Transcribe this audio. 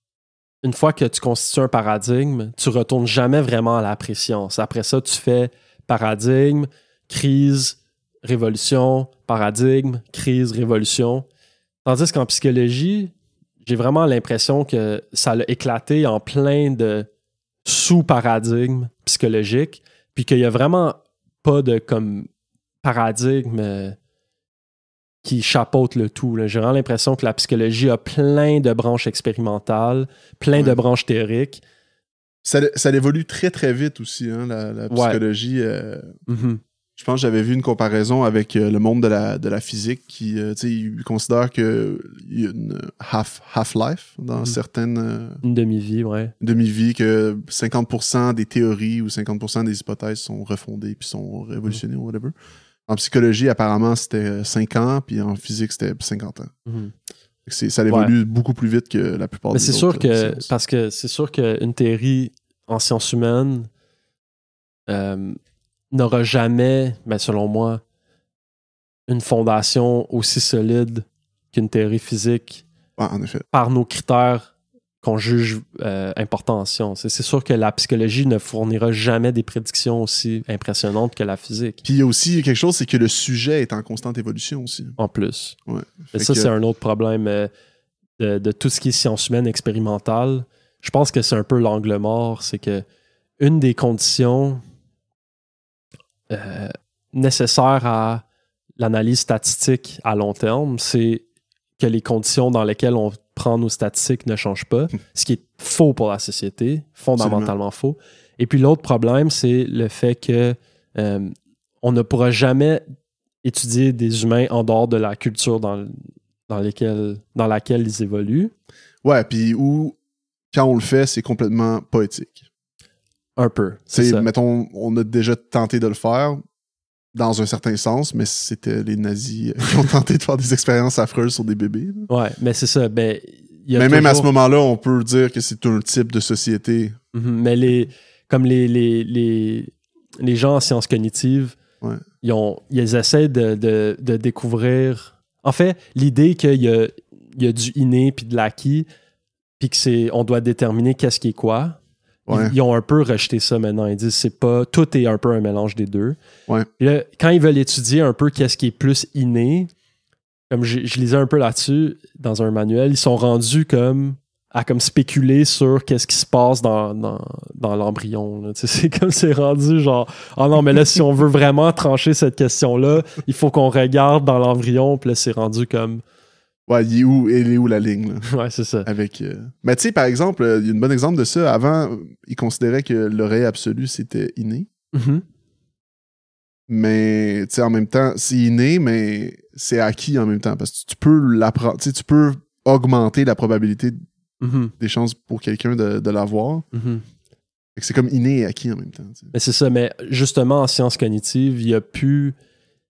une fois que tu constitues un paradigme, tu retournes jamais vraiment à la préscience. Après ça, tu fais paradigme, crise, révolution, paradigme, crise, révolution. Tandis qu'en psychologie, j'ai vraiment l'impression que ça l'a éclaté en plein de sous-paradigmes psychologiques, puis qu'il y a vraiment pas de comme paradigme euh, qui chapeaute le tout. J'ai vraiment l'impression que la psychologie a plein de branches expérimentales, plein de branches théoriques. Ça, ça évolue très très vite aussi, hein, la, la Ouais. psychologie. euh, Mhm. je pense que j'avais vu une comparaison avec euh, le monde de la, de la physique qui, euh, il considère qu'il y a une half, half-life dans Mhm. certaines euh, Une demi-vie, ouais. demi-vies, que 50% des théories ou 50% des hypothèses sont refondées puis sont révolutionnées ou whatever. En psychologie, apparemment, c'était 5 ans, puis en physique, c'était 50 ans. Mhm. Ça évolue beaucoup plus vite que la plupart Mais des c'est sûr que, euh, sciences. parce que c'est sûr qu'une théorie en sciences humaines euh, n'aura jamais, ben selon moi, une fondation aussi solide qu'une théorie physique Ouais, en effet. par nos critères qu'on juge euh, importants en sciences. Et c'est sûr que la psychologie ne fournira jamais des prédictions aussi impressionnantes que la physique, Puis il y a aussi quelque chose, c'est que le sujet est en constante évolution aussi. en plus. Ouais. Fait ça, que- c'est un autre problème euh, de, de tout ce qui est sciences humaines expérimentales. Je pense que c'est un peu l'angle mort. C'est que une des conditions euh, nécessaires à l'analyse statistique à long terme, c'est que les conditions dans lesquelles on prend nos statistiques ne changent pas, ce qui est faux pour la société, fondamentalement faux. Et puis l'autre problème, c'est le fait que euh, on ne pourra jamais étudier des humains en dehors de la culture dans, dans, lesquelles- dans laquelle ils évoluent. Ouais, puis où, quand on le fait, c'est complètement poétique. Un peu. C'est mettons, on a déjà tenté de le faire dans un certain sens, mais c'était les nazis qui ont tenté de faire des expériences affreuses sur des bébés. là. Ouais, mais c'est ça. Ben, il y a Mais même à ce moment-là, on peut dire que c'est un type de société. Mhm, Mais les, comme les, les, les, les gens en sciences cognitives, Ouais. ils, ont, ils essaient de, de, de découvrir. En fait, l'idée qu'il y a, il y a du inné puis de l'acquis, puis que c'est, on doit déterminer qu'est-ce qui est quoi. Ils- Ouais. Ils, ont un peu rejeté ça maintenant. Ils disent c'est pas tout est un peu un mélange des deux. Ouais. Puis là, quand ils veulent étudier un peu qu'est-ce qui est plus inné, comme je, je lisais un peu là-dessus dans un manuel, ils sont rendus comme à comme spéculer sur qu'est-ce qui se passe dans, dans, dans l'embryon. C'est comme c'est rendu genre oh non mais là si on veut vraiment trancher cette question-là, il faut qu'on regarde dans l'embryon. Puis là c'est rendu comme Ouais, il est où, elle est où la ligne, là? ouais c'est ça. Avec, euh, Mais tu sais, par exemple, euh, il y a un bon exemple de ça. Avant, ils considéraient que l'oreille absolue, c'était inné. Mhm. Mais, tu sais, en même temps, c'est inné, mais c'est acquis en même temps. Parce que tu peux l'apprendre, tu sais, tu peux augmenter la probabilité Mhm. des chances pour quelqu'un de, de l'avoir. Mhm. Que c'est comme inné et acquis en même temps. Mais c'est ça, mais justement en sciences cognitives, il y a plus.